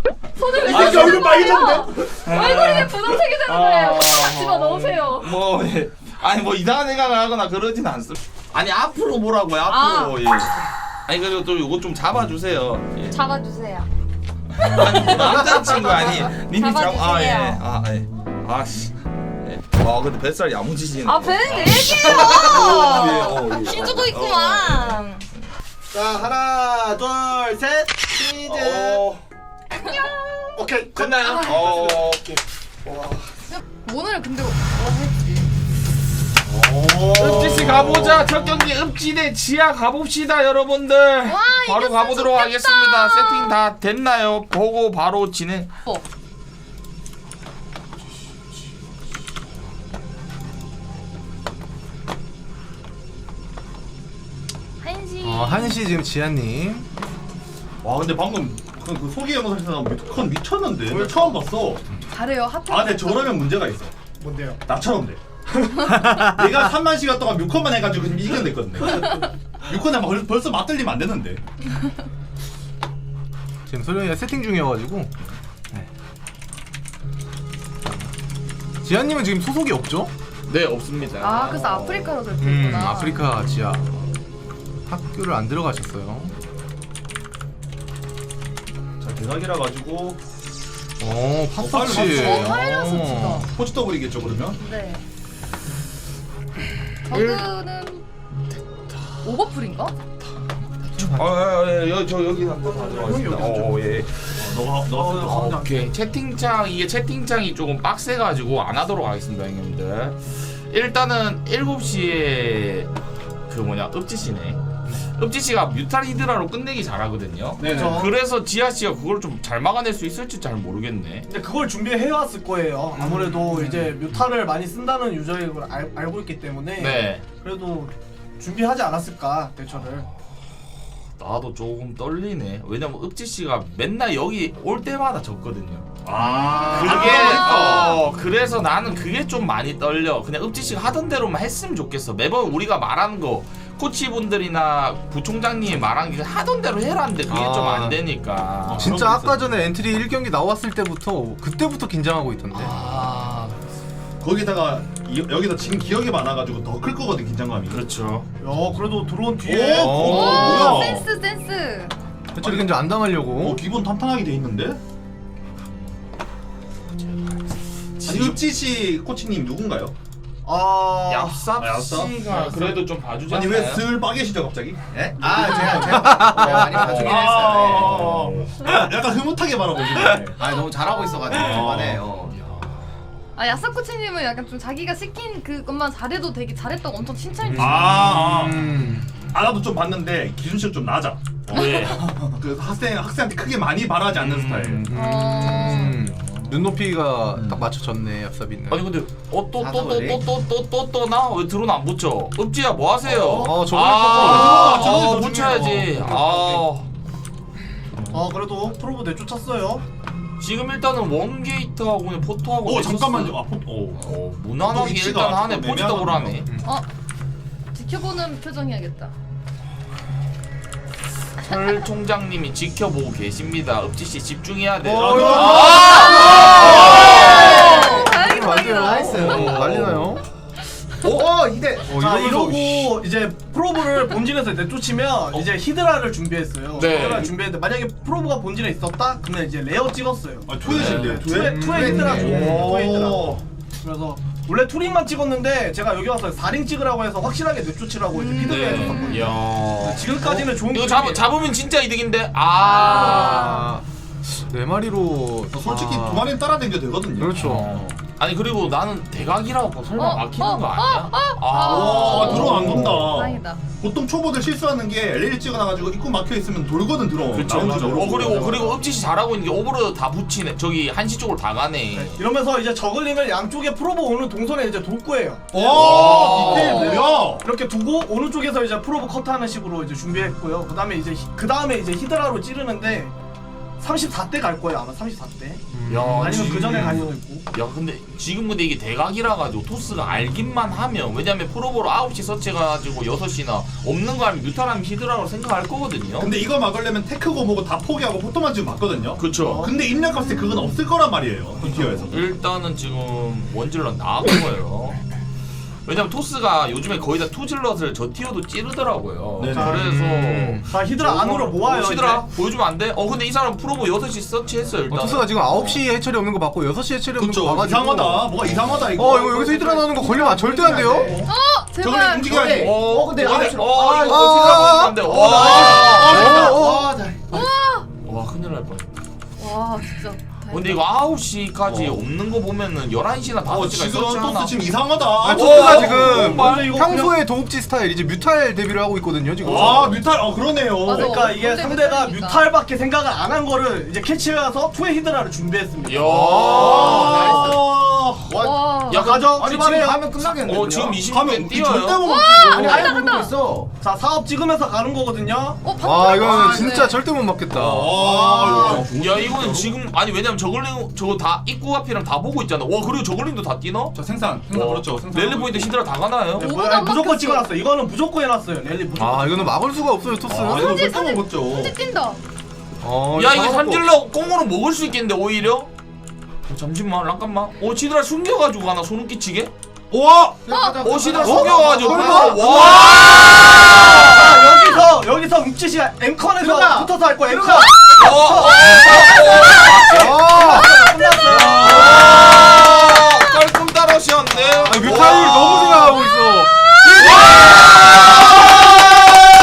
손을 왜 아, 얼굴 빨개졌는데? 얼굴이 왜 분홍색이 되는 거예요? 아. 집어 넣으세요. 뭐 예. 아니 뭐 이상한 생각을 하거나 그러진 않습니다. 아니 앞으로 보라고요 앞으로. 예. 아니 그리고 또 이거 좀 잡아주세요. 예. 잡아주세요. 아니 뭐 남자친구 아니 님이 잡. 아. 예. 아 예. 아씨. 예. 아 근데 뱃살 야무지시네. 아벤 예, 얘기해요. 어, 예. 힘주고 있구만. 자 하나 둘셋 시즌. 어. 오케이 됐나요? 어 오케이. 오늘 근데 읍지씨 가보자 첫 경기 읍지대 지하 가봅시다 여러분들 바로 이겼으면 가보도록 좋겠다. 하겠습니다 세팅 다 됐나요? 보고 바로 진행 어. 한시. 어, 한시 지금 지한님 와 근데 방금 그, 그 소개 영상에서 컨 미쳤는데 나 처음 봤어. 잘해요 하트. 아 근데 저러면 문제가 있어. 뭔데요? 나처럼 돼. 내가 3만 시간 동안 뮤컨만 해가지고 지금 이겨냈거든요. 뮤컨에 벌, 벌써 맞들리면 안 되는데. 지금 소령이가 세팅 중이어가지고 네. 지한님은 지금 소속이 없죠? 네 없습니다 아 그래서 아프리카로 음 결정했구나. 아프리카 지하 학교를 안 들어가셨어요 자 대박이라 가지고. 어 어, 파이러스 치다. 포치 더블이겠죠 그러면? 네. 저그는 오버풀인가? 아저 여기 한번 가져가겠습니다. 어, 예. 어, 너가 너가 어, 오케이. 채팅창 이게 채팅창이 조금 빡세가지고 안 하도록 하겠습니다 형님들. 일단은 7시에 그 뭐냐 읍지씨네 읍지 씨가 뮤탈 히드라로 끝내기 잘하거든요. 네네. 그래서 지아 씨가 그걸 좀 잘 막아낼 수 있을지 잘 모르겠네. 근데 그걸 준비해 왔을 거예요. 음. 아무래도 이제 뮤타를 많이 쓴다는 유저의 걸 알, 알고 있기 때문에 네. 그래도 준비하지 않았을까 대처를. 나도 조금 떨리네. 왜냐면 읍지 씨가 맨날 여기 올 때마다 졌거든요. 아. 그게 아, 어 그래서 나는 그게 좀 많이 떨려. 그냥 읍지 씨가 하던 대로만 했으면 좋겠어. 매번 우리가 말하는 거 코치분들이나 부총장님이 말하는 게 하던 대로 해라는데 그게 아. 좀 안 되니까 진짜 그런 게 아까 전에 엔트리 1경기 나왔을 때부터 그때부터 긴장하고 있던데 아 거기다가 이, 여기다 지금 기억이 많아가지고 더 클 거거든 긴장감이. 그렇죠 야 그래도 들어온 뒤에 오, 어, 오, 어, 뭐야? 센스 센스. 대처리 견제 안 당하려고 어 기본 탄탄하게 돼 있는데. 아니 읍지시 코치님 누군가요? 아 얍삽 씨가 그래도 좀 봐주지 아니 않나요? 왜슬 빠개시죠 갑자기? 예? 아 제가 제가 네, 많이 봐주긴 했어요. 네. 아, 약간 흐뭇하게 바라보시네. 아 너무 잘하고 있어가지고 초반에 어. 아 야사 코치님은 약간 좀 자기가 시킨 그것만 잘해도 되게 잘했다고 엄청 칭찬해 주시고. 아, 아, 음. 아 나도 좀 봤는데 기준치가 좀 낮아. 왜? 그 학생 학생한테 크게 많이 바라지 않는 스타일. 음. 눈높이가 딱 맞춰졌네 얍삽이는 아니 근데 어또또또 사소리? 또또또또또 나? 왜 드론 안 붙여? 읍지야 뭐 하세요? 어, 저번에 아, 컸잖아. 저번에 아, 붙여야지 아아 그래도 프로브 내쫓았어요. 지금 일단은 원 게이트하고 그냥 포토하고 오 했었어요. 잠깐만요. 아, 포, 오. 어, 무난하게 위치가 일단 하네 포지 더블 하네 어 지켜보는 표정이야겠다. 철 총장님이 지켜보고 계십니다 읍지씨 집중해야 돼 어, 아! 다행이다. 맞아요 나이스. 난리나요? 오 이대. 어, 자 이러면서 이러고 이제 프로브를 본진에서 내쫓으면 이제 히드라를 준비했어요. 네. 히드라를 준비했는데 만약에 프로브가 본진에 있었다? 그러면 이제 레어 찍었어요. 아 네. 투엣? 투에 투에 히드라 줘. 투에 히드라. 오. 그래서 원래 투링만 찍었는데 제가 여기 와서 4링 찍으라고 해서 확실하게 내쫓으라고 이제 피드백 해줬었거든요. 네. 이야 지금까지는 좋은 이거 기록이에요. 잡, 잡으면 진짜 이득인데 아 아, 네 마리로 솔직히 아, 두 마리는 따라다녀도 되거든요. 그렇죠 어. 아니 그리고 나는 대각이라고 설마 어, 막히는 어, 거 아니야? 아, 와 드론 안 돈다. 다행이다. 보통 초보들 실수하는 게 LL 찍어놔가지고 입구 막혀 있으면 돌거든 드론. 그쵸 나온 맞아. 줄어 모르고. 그리고 그리고 읍지시 잘하고 있는 게 오버로드 다 붙이네 저기 한시 쪽으로 다 가네 이러면서 이제 저글링을 양쪽에 프로브 오는 동선에 이제 돌 거예요. 와 디테일 뭐야? 이렇게 두고 어느 쪽에서 이제 프로브 컷하는 식으로 이제 준비했고요. 그다음에 이제 그 다음에 이제 히드라로 찌르는데 34대 갈 거예요 아마 34대. 야 아니면 지금- 그 전에 갈 수도 있고. 야 근데 지금 근데 이게 대각이라 가지고 토스가 알기만 하면 왜냐면 프로보로 9시 서치해가지고 6시나 없는 거 아니면 뮤탈하면 히드라고 생각할 거거든요 근데 이거 막으려면 테크고 뭐고 다 포기하고 포토만 지금 맞거든요. 그쵸 근데 때 그건 없을 거란 말이에요. 이 티어에서. 일단은 지금 원질럿 나간 거예요 왜냐면 토스가 요즘에 거의 다 투질럿을 저 티어도 찌르더라고요 네네. 그래서 자 히드라 안으로 모아요. 히드라 보여주면 안 돼? 어 근데 이 사람 프로보 6시 서치했어 일단 어, 토스가 지금 9시에 해철이 없는 거 맞고 6시에 해철이 없는 거 그쵸 봐가지고 이상하다. 뭐가 이상하다 이거. 어 이거 여기서 히드라 나오는 거 걸리면 절대 안 돼요 어 저걸 제발. 움직여야지. 어, 어, 근데 어, 아홉 시로- 어, 아, 이거 아, 보면 안 돼. 아, 와, 어, 와, 나. 와, 큰일 날 뻔. 와 진짜. 근데 이거 9시까지 어. 없는 거 보면은 11시나 5시가 어 지금 있었잖아. 토스 지금 이상하다. 아, 어, 토스가 어, 지금 정말 이거 평소의 도읍지 스타일 이제 뮤탈 데뷔를 하고 있거든요 지금 아 뮤탈 어 그러네요. 맞아. 그러니까 이게 근데 상대가 뮤탈이니까. 뮤탈밖에 생각을 안 한 거를 이제 캐치해서 투의 히드라를 준비했습니다. 야. 아, 와. 야, 가죠. 아니 지금 출발해요. 가면 끝나겠는데. 어, 지금 20분 가면 뛰어요. 절대 못 먹지. 아니 와, 아예 간다, 모르고 간다. 있어. 자 사업 찍으면서 가는 거거든요. 어 방금. 와 이거는 아, 진짜 네. 절대 못 맞겠다 아, 야, 이거는 지금 아니 왜냐면 저글링 저거 다 입구 앞이랑 다 보고 있잖아. 와, 그리고 저글링도 다 뛰나? 저 생산 생산 와, 그렇죠. 생산. 랠리 포인트 히드라 다 가나요? 네, 안 아니, 무조건 바뀌었어. 찍어놨어. 이거는 무조건 해놨어요. 랠리 무조건. 아 이거는 막을 수가 없어요 토스는 아, 이거 사진, 절대 사진. 못 먹죠. 진짜 뛴다. 어, 야, 잡아먹고. 삼질러 꽁으로 먹을 수 있겠는데 오히려? 어, 잠시만, 잠깐만. 어, 지드라 숨겨가지고 가나 소름 끼치게? 와. 어, 지드라 숨겨가지고. 설마? 와! 자 여기서 여기서 묵지시 앵커에서 들어가. 붙어서 할 거야. 앵커. 어, 어, 어, 아, 아,